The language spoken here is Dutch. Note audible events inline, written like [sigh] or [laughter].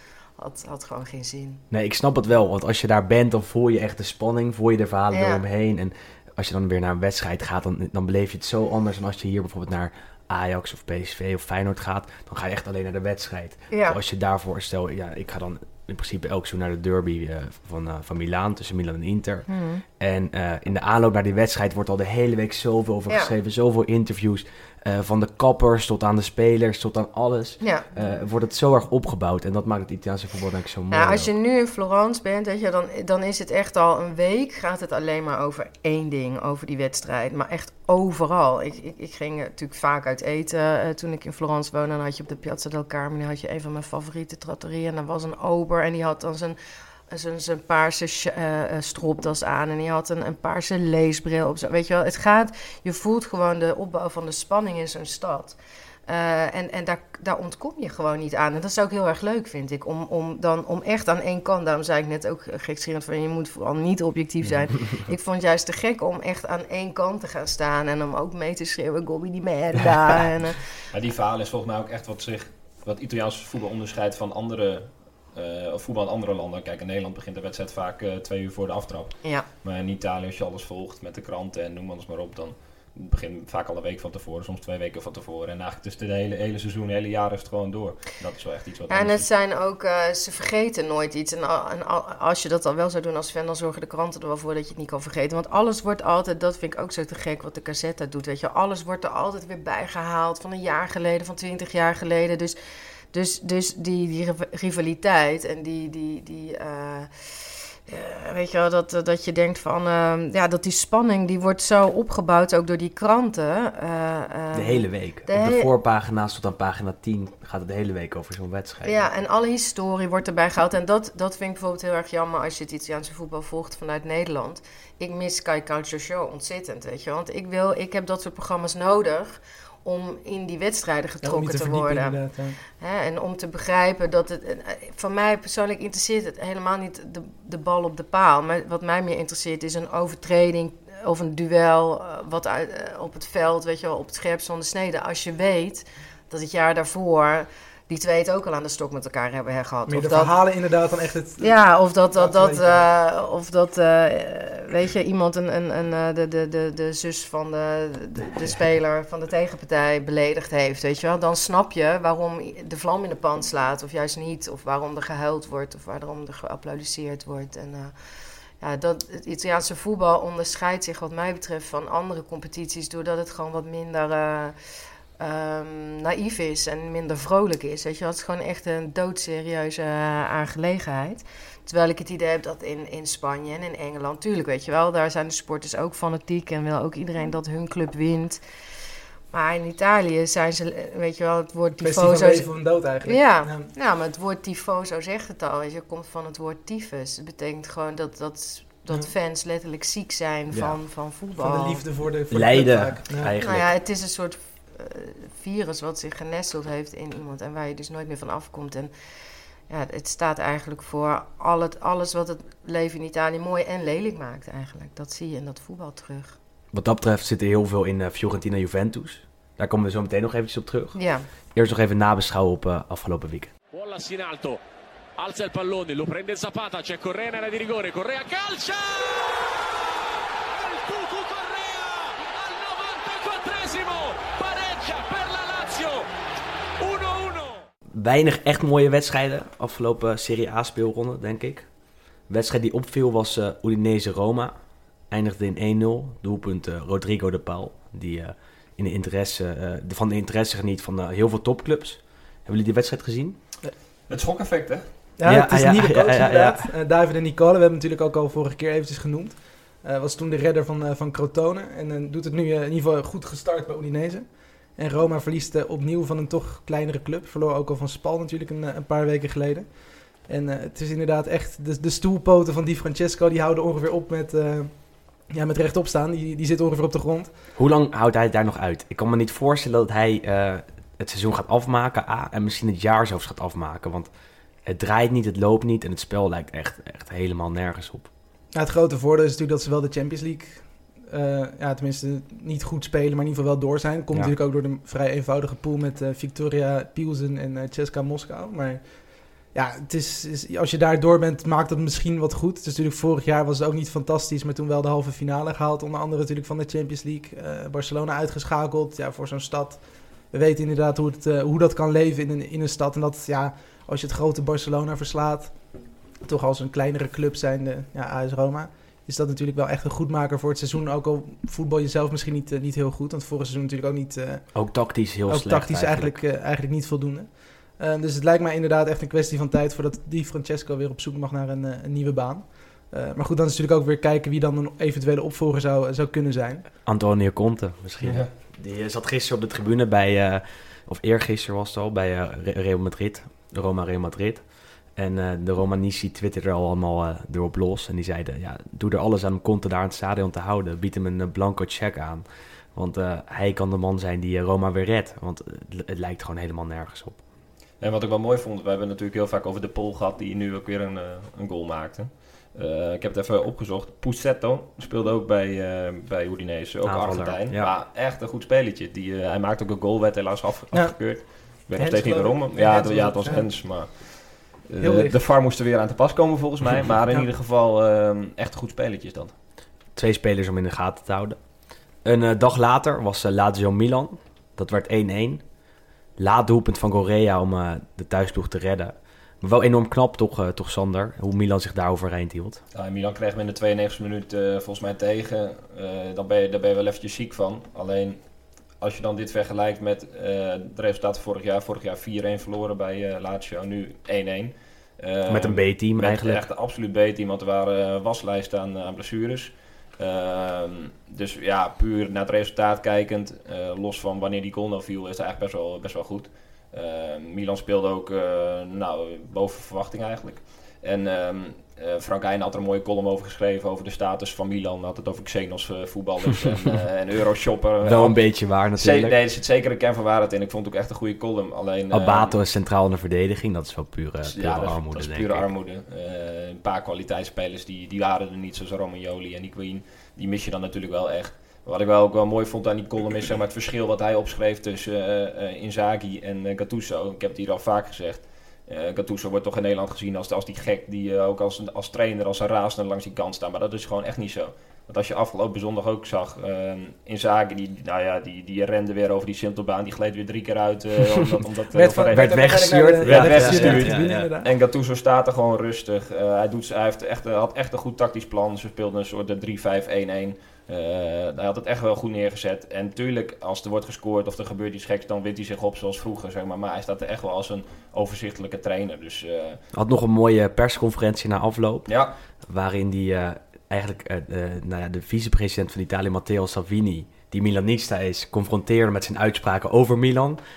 had, had gewoon geen zin. Nee, ik snap het wel. Want als je daar bent, dan voel je echt de spanning. Voel je de verhalen Ja. eromheen. En als je dan weer naar een wedstrijd gaat, dan, dan beleef je het zo anders. dan als je hier bijvoorbeeld naar Ajax of PSV of Feyenoord gaat, dan ga je echt alleen naar de wedstrijd. Ja. Als je daarvoor, stel, ja, ik ga dan in principe elk seizoen naar de derby eh, van, eh, van Milaan, tussen Milan en Inter. Hmm. En eh, in de aanloop naar die wedstrijd wordt al de hele week zoveel over Ja. geschreven, zoveel interviews. Eh, van de kappers tot aan de spelers, tot aan alles. Ja. eh, wordt het zo erg opgebouwd. En dat maakt het Italiaanse voetbal denk ik zo mooi. Nou, als je nu in Florence bent, weet je, dan, dan is het echt al een week, gaat het alleen maar over één ding, over die wedstrijd. Maar echt overal. Ik, ik, ik ging natuurlijk vaak uit eten eh, toen ik in Florence woonde. Dan had je op de Piazza del Carmine had je een van mijn favoriete trattorieën. En dan was een ober en die had dan zijn, zijn, zijn paarse eh, stropdas aan. En die had een, een paarse leesbril op. Weet je wel, het gaat, je voelt gewoon de opbouw van de spanning in zo'n stad. Eh, en en daar, daar ontkom je gewoon niet aan. En dat is ook heel erg leuk, vind ik. Om, om, dan, om echt aan één kant, daarom zei ik net ook gekscherend van... je moet vooral niet objectief zijn. [laughs] ik vond het juist te gek om echt aan één kant te gaan staan... en om ook mee te schreeuwen, Gobby die merda. [laughs] en, Maar die verhaal is volgens mij ook echt wat zich, wat Italiaans voetbal onderscheidt van andere, eh, of voetbal in andere landen. Kijk, in Nederland begint de wedstrijd vaak eh, twee uur voor de aftrap. ja. Maar in Italië, als je alles volgt met de kranten en noem alles maar op, dan begint vaak al een week van tevoren, soms twee weken van tevoren. En eigenlijk dus de hele, hele seizoen, de hele jaar is het gewoon door. Dat is wel echt iets wat Ja, en het is. zijn ook, eh, ze vergeten nooit iets. En, al- en al- als je dat al wel zou doen als fan, dan zorgen de kranten er wel voor dat je het niet kan vergeten. Want alles wordt altijd, dat vind ik ook zo te gek wat de cassette doet. Weet je, alles wordt er altijd weer bijgehaald van een jaar geleden, van twintig jaar geleden. Dus, dus, dus die, die riv- rivaliteit en die. die, die eh, eh, weet je wel, dat, dat je denkt van, eh, ja, dat die spanning die wordt zo opgebouwd ook door die kranten. eh, eh, De hele week. de Op de voorpagina's tot aan pagina 10 gaat het de hele week over zo'n wedstrijd. Ja, en alle historie wordt erbij gehaald. En dat, dat vind ik bijvoorbeeld heel erg jammer als je het Italiaanse voetbal volgt vanuit Nederland. Ik mis Sky Calcio Show ontzettend, weet je. Want ik, wil, ik heb dat soort programma's nodig om in die wedstrijden getrokken te worden. Hè, en om te begrijpen dat het... eh, Van mij persoonlijk interesseert het helemaal niet de, de bal op de paal. Maar wat mij meer interesseert is een overtreding of een duel eh, wat uit, eh, op het veld, weet je wel, op het scherpst van de snede. Als je weet dat het jaar daarvoor die twee het ook al aan de stok met elkaar hebben gehad. Meer Of de dat, verhalen inderdaad dan echt het... ja, of dat, dat, dat, of dat weet je, iemand een, een, een, eh, de, de, de, de zus van de, de, speler van de tegenpartij beledigd heeft, weet je wel. Dan snap je waarom de vlam in de pan slaat, of juist niet. Of waarom er gehuild wordt, of waarom er geapplaudisseerd wordt. En, eh, ja, dat, het Italiaanse voetbal onderscheidt zich wat mij betreft van andere competities... doordat het gewoon wat minder... eh, ehm, naïef is en minder vrolijk is. Weet je, het is gewoon echt een doodserieuze aangelegenheid. Terwijl ik het idee heb dat in, in Spanje en in Engeland, tuurlijk weet je wel, daar zijn de sporters ook fanatiek en wil ook iedereen dat hun club wint. Maar in Italië zijn ze, weet je wel, het woord kwestie van tifoso. leven of dood eigenlijk. Ja. Ja. Ja, maar het woord tifoso zegt het al. Weet je, het komt van het woord tyfus. Het betekent gewoon dat, dat, dat Ja. fans letterlijk ziek zijn Ja. van, van voetbal. Van de liefde voor de, voor de. Ja. eigenlijk. Nou ja, het is een soort eh, virus wat zich genesteld heeft in iemand en waar je dus nooit meer van afkomt. En ja, het staat eigenlijk voor al het, alles wat het leven in Italië mooi en lelijk maakt eigenlijk. Dat zie je in dat voetbal terug. Wat dat betreft zit er heel veel in eh, Fiorentina Juventus. Daar komen we zo meteen nog eventjes op terug. Ja, Eerst nog even nabeschouwen op eh, afgelopen weekend. Wallace in alto, alza il pallone, lo prende Zapata, c'è Correa in area di rigore, Correa calcia! Il Cucu Correa al 94esimo, pareggia per la Lazio, 1-1. Weinig echt mooie wedstrijden afgelopen Serie A speelronde, denk ik. De wedstrijd die opviel was eh Udinese-Roma. Eindigde in 1-0. Doelpunt eh, Rodrigo de Paul. Die eh, in de interesse, eh, de- van de interesse geniet van eh, heel veel topclubs. Hebben jullie die wedstrijd gezien? Het schokeffect, hè? Ja, Ja, het is ja, nieuwe ja, coach ja, ja, inderdaad. David en Nicole, we hebben hem natuurlijk ook al vorige keer eventjes genoemd. Eh, was toen de redder van, eh, van Crotone. En doet het nu in ieder geval goed gestart bij Udinese. En Roma verliest eh, opnieuw van een toch kleinere club. Verloor ook al van Spal natuurlijk een, eh, een paar weken geleden. En eh, het is inderdaad echt... De, de stoelpoten van Di Francesco die houden ongeveer op met, ja, met rechtop staan. Die, die zitten ongeveer op de grond. Hoe lang houdt hij daar nog uit? Ik kan me niet voorstellen dat hij het seizoen gaat afmaken, A, en misschien het jaar zelfs gaat afmaken. Want het draait niet, het loopt niet en het spel lijkt echt, echt helemaal nergens op. Ja, het grote voordeel is natuurlijk dat ze wel de Champions League... eh, ja, tenminste niet goed spelen, maar in ieder geval wel door zijn. Komt Ja. natuurlijk ook door de vrij eenvoudige pool met eh, Victoria Pilsen en eh CSKA Moskou. Maar ja, het is, is, als je daar door bent, maakt dat misschien wat goed. Het is natuurlijk vorig jaar was het ook niet fantastisch, maar toen wel de halve finale gehaald. Onder andere natuurlijk van de Champions League. Barcelona uitgeschakeld, ja, voor zo'n stad. We weten inderdaad hoe, het, hoe dat kan leven in een, in een stad. En dat, ja, als je het grote Barcelona verslaat, toch als een kleinere club zijnde, ja, AS Roma, is dat natuurlijk wel echt een goedmaker voor het seizoen. Ook al voetbal je zelf misschien niet, eh, niet heel goed, want vorig seizoen natuurlijk ook niet, eh, Ook tactisch heel ook slecht tactisch eigenlijk, eh, eigenlijk niet voldoende. Eh, dus het lijkt mij inderdaad echt een kwestie van tijd voordat die Francesco weer op zoek mag naar een, eh, een nieuwe baan. Eh, maar goed, dan is natuurlijk ook weer kijken wie dan een eventuele opvolger zou, zou kunnen zijn. Antonio Conte misschien. Ja. Die eh, zat gisteren op de tribune bij, eh, of eergisteren was het al, bij eh, Re- Real Madrid, Roma Real Madrid. En eh, de Romanici twitterde er al allemaal eh erop los. En die zeiden, ja, doe er alles aan om Conte daar in het stadion te houden. Bied hem een eh, blanco check aan. Want hij kan de man zijn die Roma weer redt. Want het, lijkt gewoon helemaal nergens op. En wat ik wel mooi vond, we hebben natuurlijk heel vaak over de Pol gehad die nu ook weer een, een goal maakte. Ik heb het even opgezocht. Pusetto speelde ook bij, bij Udinese, ook Aanvaller, Argentijn. ja. Maar echt een goed spelletje. Die, hij maakte ook een goal, werd helaas af, afgekeurd. Ik weet nog steeds niet waarom. Ja, ja, het was. Hens, maar... eh, de VAR moest er weer aan te pas komen volgens mij. [laughs] Maar in Ja. ieder geval eh, echt een goed spelletje is dat. Twee spelers om in de gaten te houden. Een eh, dag later was eh, Lazio Milan. Dat werd 1-1. Laat doelpunt van Correa om eh, de thuisploeg te redden. Maar wel enorm knap toch, eh, toch Sander, hoe Milan zich daar overeind hield. Ja, Milan kreeg hem in de 92e minuut eh, volgens mij tegen. Eh, dan ben je, daar ben je wel eventjes ziek van. Alleen als je dan dit vergelijkt met eh de resultaten vorig jaar. Vorig jaar 4-1 verloren bij eh Lazio, nu 1-1. Eh, Met een B-team eigenlijk. echt een absoluut B-team, want er waren uh, waslijsten aan, aan blessures. Ehm, dus ja, puur naar het resultaat kijkend, los van wanneer die goal nou viel, is het eigenlijk best wel, best wel goed. Ehm, Milan speelde ook nou, boven verwachting eigenlijk. En uh, Frank Heijn had er een mooie column over geschreven over de status van Milan. Had het over Xenos uh, voetballers en, uh, [laughs] en Euroshopper. Wel een beetje waar natuurlijk. Nee, er zit zeker een kern van waarheid in. Ik vond het ook echt een goede column. Alleen, Albato is centraal in de verdediging. Dat is wel pure, pure ja, dat, armoede, dat is pure armoede. Een paar kwaliteitsspelers die, die waren er niet, zoals Romagnoli en Queen. Die mis je dan natuurlijk wel echt. Wat ik wel ook wel mooi vond aan die column is zeg maar, het verschil wat hij opschreef tussen Inzaghi en Gattuso. Ik heb het hier al vaak gezegd. Uh, Gattuso wordt toch in Nederland gezien als, als die gek die uh, ook als, als trainer, als een razende langs die kant staat. Maar dat is gewoon echt niet zo. Want als je afgelopen zondag ook zag, uh, Inzaghi, die, nou ja, die, die rende weer over die Sintelbaan. Die gleed weer drie keer uit. Uh, omdat, omdat, [laughs] werd, van, werd weggestuurd. Werd weggestuurd. Ja, ja, ja. En Gattuso staat er gewoon rustig. hij, doet, hij heeft echt, had echt een goed tactisch plan. Ze speelden een soort 3-5-1-1. Uh, hij had het echt wel goed neergezet. En natuurlijk, als er wordt gescoord of er gebeurt iets geks, dan wint hij zich op zoals vroeger, zeg maar. Maar hij staat er echt wel als een overzichtelijke trainer. Dus, uh... Had nog een mooie persconferentie na afloop. Ja. Waarin hij uh, eigenlijk nou ja, de vicepresident van Italië, Matteo Salvini, die Milanista is, confronteerde met zijn uitspraken over Milan.